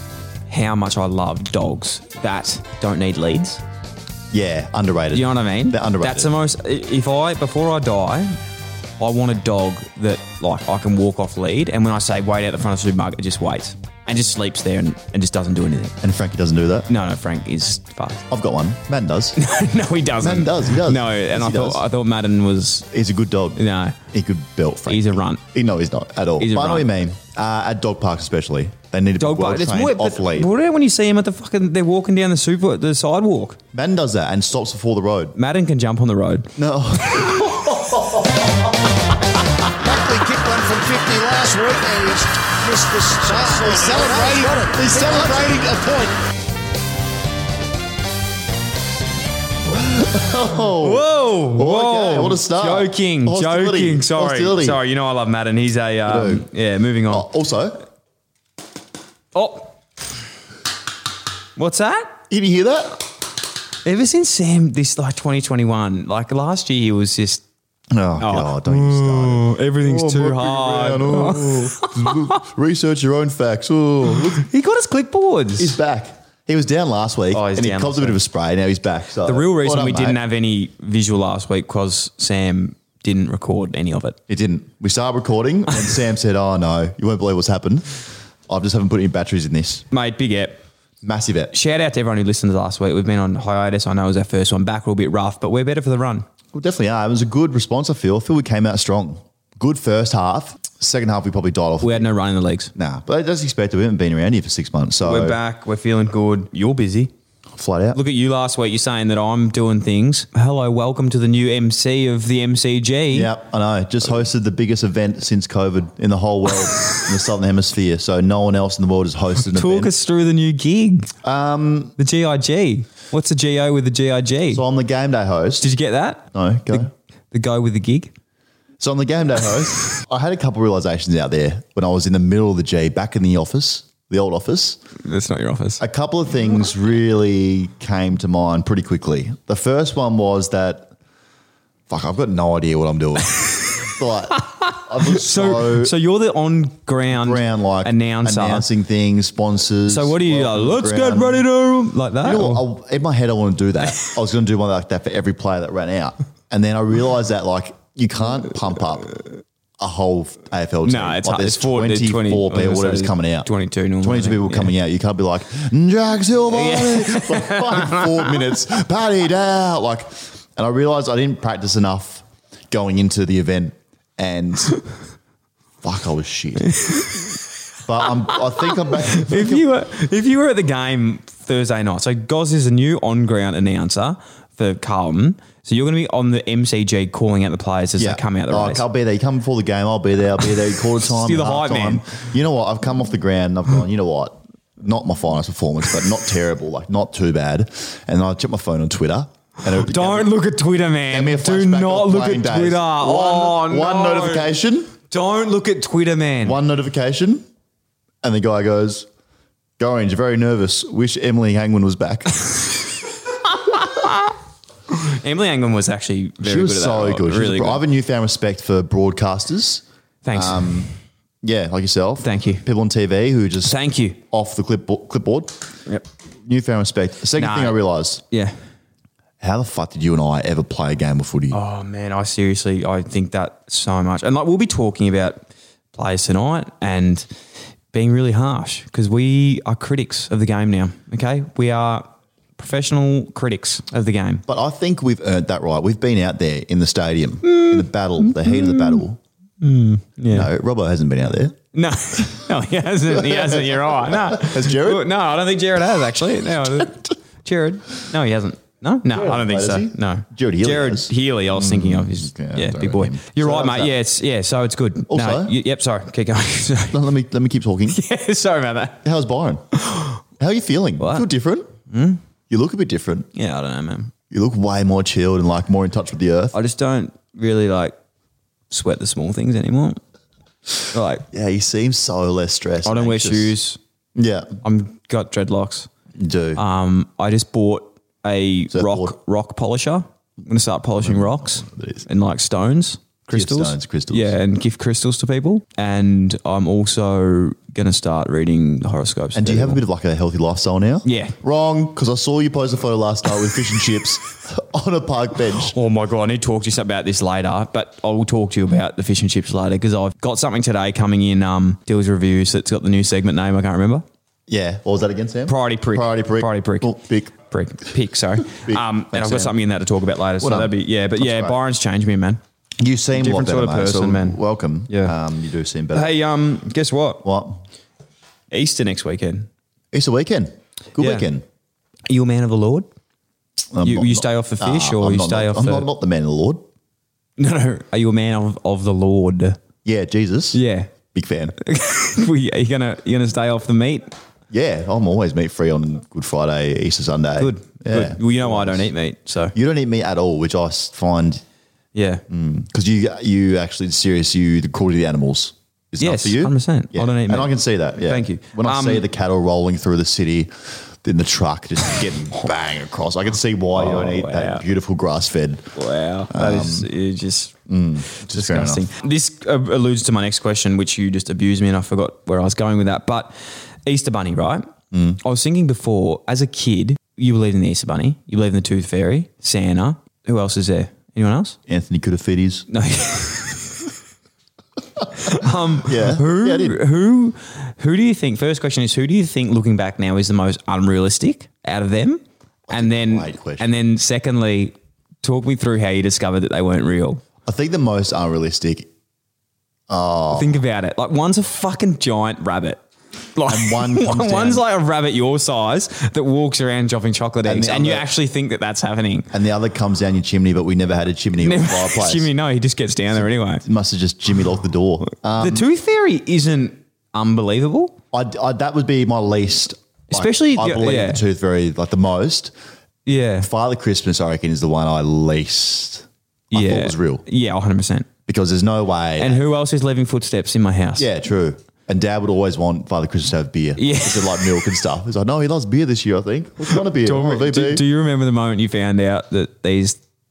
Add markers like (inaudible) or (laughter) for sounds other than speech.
how much I love dogs that don't need leads. Yeah, underrated. Do you know what I mean? They're underrated. That's the most. i- If I before I die, I want a dog that like I can walk off lead, and when I say wait out the front of the supermarket, it just waits and just sleeps there and, and just doesn't do anything. and Frankie doesn't do that. No, no, Frank is fucked. I've got one. (laughs) Madden does. no, he doesn't. Madden does, he does. No, and Yes, I he thought does. I thought Madden was He's a good dog. no. He could belt Frankie. He's a runt. He- no, he's not at all. He's a but I know what you runt. mean. Uh, at dog parks, especially, they need to Dog be well bite. It's trained weird. off But lead. what about when you see him at the fucking? They're walking down the super the sidewalk. Madden does that and stops before the road. Madden can jump on the road. (laughs) No. Buckley kicked one from 50 last week and he's missed the start. He's celebrating, he's celebrating a point. Whoa! okay, what a start. Joking, Hostility, joking. Sorry, hostility. sorry. You know I love Madden. He's a um, yeah. Moving Oh, on. also, Oh, what's that? did you hear that? Ever since Sam, this like 2021, like last year, he was just Oh, God, don't you start. Oh, everything's too hard. Oh. Research your own facts. Oh, look, He got his clipboards. he's back. He was down last week, Oh, he's and he down copped a last bit of a spray. Now he's back. So the real reason well done, we mate. didn't have any visual last week because Sam didn't record any of it. It didn't. We started (laughs) recording and Sam said, Oh no, you won't believe what's happened. I just haven't put any batteries in this. Mate, big ep. Massive app. Shout out to everyone who listened to last week. We've been on hiatus. I know it was our first one back. We're a bit rough, but we're better for the run. We definitely are. It was a good response, I feel. I feel we came out strong. Good first half. Second half, we probably died off. We had no run in the leagues. nah, but that's expected. We haven't been around here for six months. So We're back. We're feeling good. You're busy. flat out. Look at you last week. You're saying that I'm doing things. Hello, welcome to the new MC of the MCG. Yeah, I know. Just hosted the biggest event since COVID in the whole world, in the Southern Hemisphere. So no one else in the world has hosted an Talk event. us through the new gig. Um, the GIG. What's the GO with the GIG? so I'm the game day host. Did you get that? no, go. The go with the gig. So on the game day host, I had a couple realizations out there when I was in the middle of the G, back in the office, the old office. That's not your office. A couple of things really came to mind pretty quickly. The first one was that, fuck, I've got no idea what I'm doing. (laughs) like, I've looked So, so, so you're the on ground around like announcer. announcing things, sponsors. So what do you? Uh, welcome let's to get ground. ready to like that. You know or- what? I, in my head, I want to do that. I was going to do one like that for every player that ran out, and then I realized that like you can't pump up a whole AFL team. No, it's like, hard. there's It's four- there's 24 20 I was people, gonna whatever's say, coming out. 22 normally, 22 people yeah. coming out. You can't be like Jack Silvani (laughs) for fucking four minutes, Paddy Dow. Like, and I realized I didn't practice enough going into the event, and (laughs) fuck, I was shit. But I'm, I think I'm back. if you were if you were at the game Thursday night, so Goz is a new on ground announcer for Carlton. So you're going to be on the MCG calling out the players as they come out the Oh, race. I'll be there. You come before the game. I'll be there. I'll be there. (laughs) Quarter time. You're the half hype man. time. You know what? I've come off the ground. and I've gone. You know what? Not my finest performance, but not terrible. Like not too bad. And I checked my phone on Twitter. And it, Don't look at Twitter, man. Gave me a Do flashback not of the look at playing days. Twitter. oh, One- one no. notification. Don't look at Twitter, man. One notification, and the guy goes, "Gorange, very nervous. Wish Emily Hangman (laughs) was back. Emily Anglin was actually very she was good at so that. good. She was Really br- I good. have a newfound respect for broadcasters. Thanks. Um, Yeah, like yourself. Thank you. People on TV who just Thank you. off the clipboard. clipboard. Yep. Newfound respect. The second Nah. thing I realised, Yeah. how the fuck did you and I ever play a game of footy? Oh man, I seriously I think that so much. And like we'll be talking about players tonight and being really harsh because we are critics of the game now. Okay, we are professional critics of the game. But I think we've earned that right. We've been out there in the stadium, in the battle, the heat of the battle. Mm. Yeah. No, Robbo hasn't been out there. No, (laughs) no, he hasn't. He hasn't. You're right. No, Has Jared? No, I don't think Jared has actually. No, I don't- (laughs) Jared. No, he hasn't. No, no, I don't think has so. Oh, he? No, Jared Healy Jared has. Mm, Healy. I was thinking of his. okay, I yeah, don't big boy. know him. You're So right, that was mate. that. Yeah, it's yeah. So it's good. Also- no, y- yep. Sorry, keep going. (laughs) Sorry. No, let me let me (laughs) keep talking. sorry about that. How's Byron? How are you feeling? You feel different? Hmm? You look a bit different. Yeah, I don't know, man. You look way more chilled and like more in touch with the earth. I just don't really like sweat the small things anymore. Like Yeah, you seem so less stressed. I and don't wear anxious. shoes. Yeah, I'm got dreadlocks. you do. Um, I just bought a Surfboard. rock rock polisher. I'm going to start polishing Oh, rocks that is. and like stones, crystals, stones, crystals. Yeah, and gift crystals to people. And I'm also going to start reading horoscopes. And for do you have a people. bit of like a healthy lifestyle now? Yeah. Wrong, because I saw you post a photo last night with fish and chips (laughs) on a park (gasps) bench. Oh my god, I need to talk to you about this later, but I will talk to you about the fish and chips later because I've got something today coming in. Um, deals reviews. It's got the new segment name. I can't remember. Yeah. What was that against Sam? Priority prick. Priority prick. Priority prick. Oh, pick. Prick, pick, sorry. (laughs) Pick. um, and Thanks, I've got Sam. something in that to talk about later. so Well that'd done. be yeah, but That's yeah, great. Byron's changed me, man. You seem Different a lot sort better, of mate, so person, man. Welcome. Yeah. Um, you do seem better. Hey, um, guess what? What? Easter next weekend. It's a weekend. Good Yeah. weekend. Are you a man of the Lord? I'm You- you stay off the fish or I'm you not- stay not- off I'm the- not, not the man of the Lord. No, (laughs) no. Are you a man of, of the Lord? Yeah, Jesus. Yeah. (laughs) Big fan. are you gonna you gonna stay off the meat? yeah, I'm always meat free on Good Friday, Easter Sunday. Good. Yeah. Good. Well, you know I don't eat meat, so You don't eat meat at all, which I s- find yeah. because you you actually serious you the cruelty to the animals is enough Yes, for you. 100%. I don't eat and meat. I can see that. Yeah, Thank you. When I Um, see the cattle rolling through the city in the truck, (laughs) just getting bang across, I can see why you don't Oh, eat wow. that beautiful grass fed. Um, Wow, that is you just disgusting. enough. This uh, alludes to my next question, which you just abused me, and I forgot where I was going with that. But Easter Bunny, right? Mm. I was thinking before, as a kid, you believed in the Easter Bunny, you believed in the Tooth Fairy, Santa. Who else is there? Anyone else? Anthony Koutafidis. No. (laughs) um, Yeah. Who, Yeah, I did. who, who do you think? First question is, who do you think, looking back now, is the most unrealistic out of them? And then, great question. and then, secondly, talk me through how you discovered that they weren't real. I think the most unrealistic Think about it. Like one's a fucking giant rabbit. Like (laughs) one comes one's down. like a rabbit your size that walks around dropping chocolate And eggs, the and you other- actually think that that's (laughs) happening. and the other comes down your chimney, but we never had a chimney or fireplace. Jimmy, no, he just gets down there anyway. Must have just Jimmy locked (laughs) the door. Um, the tooth fairy isn't unbelievable. I, I, that would be my least. like, Especially I the- believe yeah. the tooth fairy like the most. Yeah. Father Christmas, I reckon, is the one I least. I yeah. thought was real Yeah, 100%. because there's no way. And who else is leaving footsteps in my house? Yeah, true. And Dad would always want Father Christmas to have beer. Yeah. He said like milk and stuff. He's like, no, he loves beer this year, I think. What kind of beer? Do, Oh, VB. do, do you remember the moment you found out that these